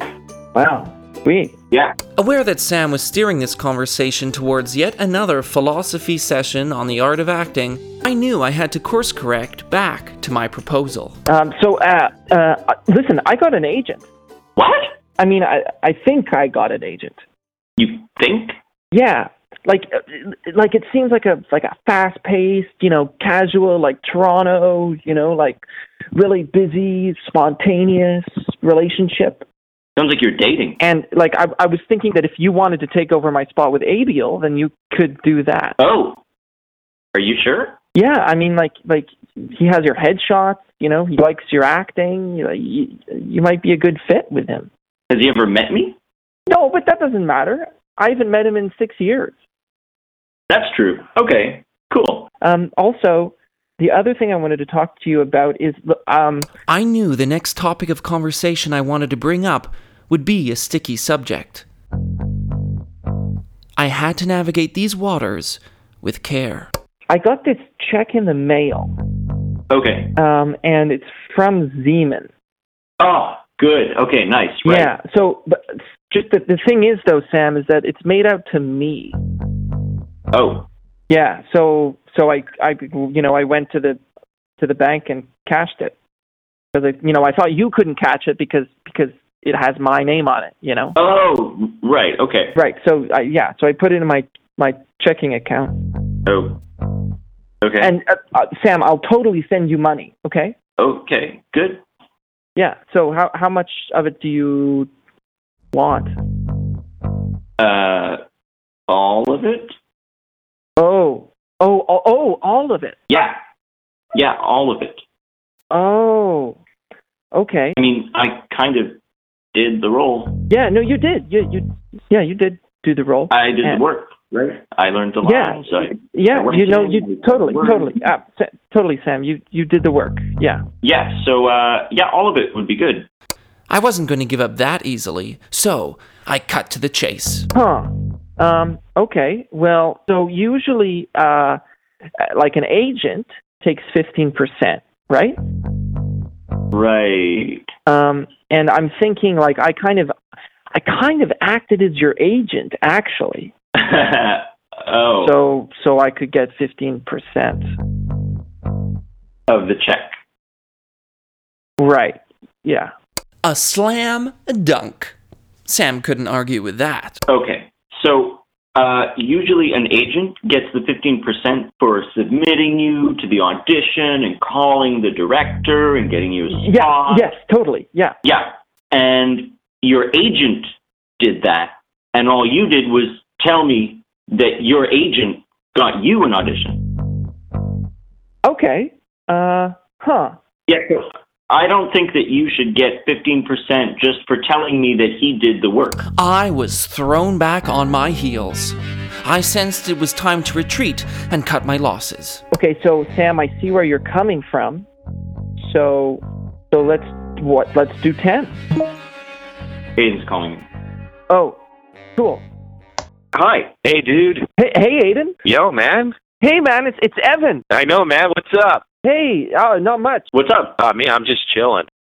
Wow. Sweet. Yeah. Aware that Sam was steering this conversation towards yet another philosophy session on the art of acting, I knew I had to course correct back to my proposal. Um, so, uh, uh, listen, I got an agent. What? I mean, I, I think I got an agent. You think? Yeah, like uh, like it seems like a like a fast paced, you know, casual like Toronto, you know, like really busy, spontaneous relationship. Sounds like you're dating. And like I, I was thinking that if you wanted to take over my spot with Abiel, then you could do that. Oh, are you sure? Yeah, I mean, like like he has your headshots, you know, he likes your acting. You, know, you, you might be a good fit with him. Has he ever met me? No, but that doesn't matter. I haven't met him in six years. That's true. Okay, cool. Um, also, the other thing I wanted to talk to you about is um, I knew the next topic of conversation I wanted to bring up would be a sticky subject. I had to navigate these waters with care. I got this check in the mail, Okay. um, and it's from Zeman. Oh, good. Okay, nice. Right. Yeah. So, but just the, the thing is, though, Sam, is that it's made out to me. Oh, Yeah. So, so I, I, you know, I went to the to the bank and cashed it because, you know, I thought you couldn't catch it because because it has my name on it. You know. oh, right. Okay. Right. So, I, yeah. So I put it in my my checking account. Oh, okay. And uh, uh, Sam, I'll totally send you money. Okay. okay. Good. Yeah. So how how much of it do you want? Uh, all of it? Oh, oh, oh, oh, all of it. Yeah. Yeah, all of it. Oh, okay. I mean, I kind of did the role. Yeah. No, you did. You you. Yeah, you did do the role. I did Yeah. the work. Right. I learned the Yeah. lines. I, yeah. I worked You know. in, You I totally, worked. totally, uh, Sa- totally, Sam. You you did the work. Yeah. Yeah. So, uh, yeah, all of it would be good. I wasn't going to give up that easily, so I cut to the chase. Huh. Um. Okay. Well. So usually, uh, like an agent takes fifteen percent, right? Right. um, and I'm thinking like I kind of, I kind of acted as your agent actually, oh, so so I could get fifteen percent. of the check. Right? Yeah. A slam dunk. Sam couldn't argue with that. Okay. So uh, usually an agent gets the 15% for submitting you to the audition and calling the director and getting you a Yeah. spot. Yes. Totally. Yeah. Yeah. And your agent did that. And all you did was tell me that your agent got you an audition. Okay. Uh. Huh. Yeah. I don't think that you should get 15% just for telling me that he did the work. I was thrown back on my heels. I sensed it was time to retreat and cut my losses. Okay. So Sam, I see where you're coming from. So, so let's what? Let's do ten. Aiden's calling me. Oh, cool. Hi. Hey, dude. Hey, hey, Aiden. Yo, man. Hey, man. It's it's Evan. I know, man. What's up? Hey. Oh, not much. What's up? Uh, me, I'm just chilling.